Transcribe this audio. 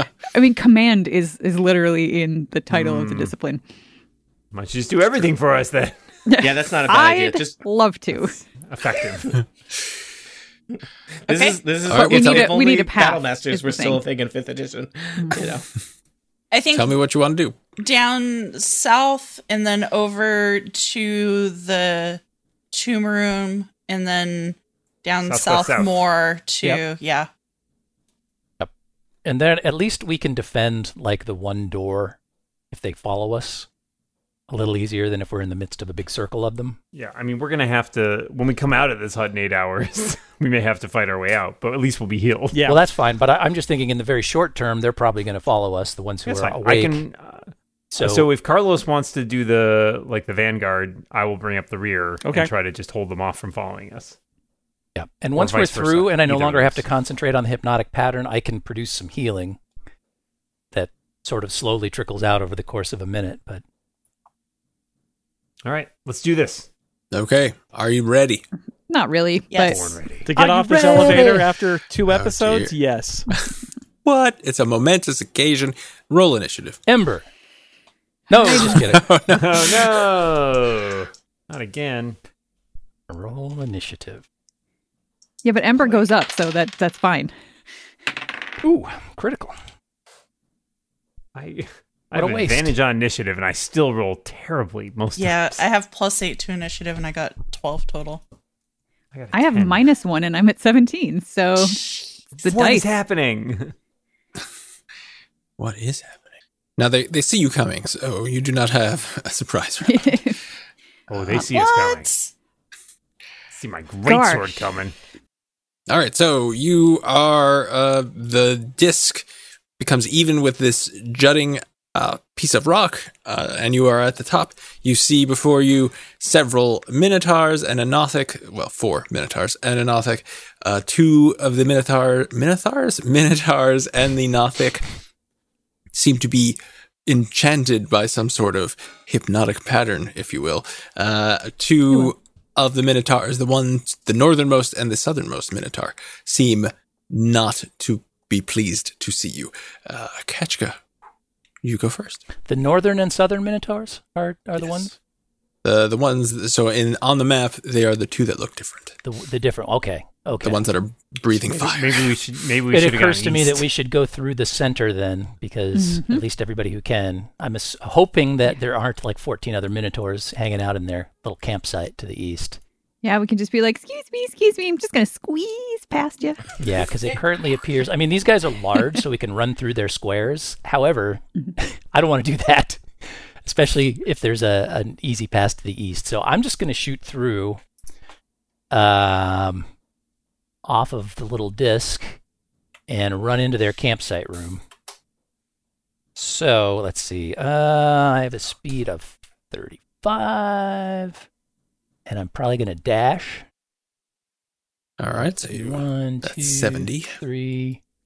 I mean, command is is literally in the title of the Mm. discipline. Why don't you just do everything for us then? Yeah, that's not a bad idea. I'd Just love to. Effective. this Okay. is this is All right, what well, tell- if We need a- we only need a path Battle is Masters the were still a thing. thing in fifth edition. You know, I think Tell me what you want to do. down south and then over to the tomb room and then down Southwest south, south. more to Yep. yeah And then at least we can defend like the one door if they follow us a little easier than if we're in the midst of a big circle of them. yeah, I mean, we're going to have to, when we come out of this hut in eight hours, we may have to fight our way out, but at least we'll be healed. Yeah. Well, that's fine, but I, I'm just thinking in the very short term, they're probably going to follow us, the ones who That's are fine. awake. I can. Uh, so, so, if Carlos wants to do the like the vanguard, I will bring up the rear Okay. and try to just hold them off from following us. yeah. And or once we're vice versa, through and I no either longer of have to us. concentrate on the hypnotic pattern, I can produce some healing that sort of slowly trickles out over the course of a minute. But All right, let's do this. Okay. Are you ready? Not really, Yes. but Born ready. To get Are you off this ready? elevator after two Oh, episodes? dear. yes. What? It's a momentous occasion. Roll initiative. Ember. No, just kidding. oh no, not again. Roll initiative. yeah, but Ember goes up, so that that's fine. Ooh, critical. I I What have a waste. advantage on initiative, and I still roll terribly most yeah times. i have plus eight to initiative and i got 12 total I, got a I have 10. minus one, and I'm at seventeen. So the What dice. is happening? What is happening? Now they, they see you coming, so you do not have a surprise round. Oh, they see us coming. what See my great Gosh. sword coming. All right, so you are uh, the disc becomes even with this jutting uh, piece of rock, uh, and you are at the top. You see before you several minotaurs and a Nothic, well, four minotaurs and a Nothic. Uh, two of the minotaur minotaurs minotaurs and the Nothic seem to be enchanted by some sort of hypnotic pattern, if you will. Uh, two of the minotaurs, the one, the northernmost and the southernmost minotaur, seem not to be pleased to see you. Uh, Ketchka, you go first. The northern and southern minotaurs are, are the ones? The the ones so in on the map they are the two that look different. The, the different. Okay. Okay. The ones that are breathing fire. Maybe we should. Maybe we it should. occurs to me that we should go through the center then, because at least everybody who can. I'm ass- hoping that there aren't like 14 other minotaurs hanging out in their little campsite to the east. yeah, we can just be like, excuse me, excuse me, I'm just gonna squeeze past you. Yeah, because it currently appears. I mean, these guys are large, so we can run through their squares. However, I don't want to do that, especially if there's a an easy pass to the east. So I'm just going to shoot through, um, off of the little disc, and run into their campsite room. So let's see. Uh, I have a speed of 35, and I'm probably going to dash. All right, so you One, that's two, 70. three,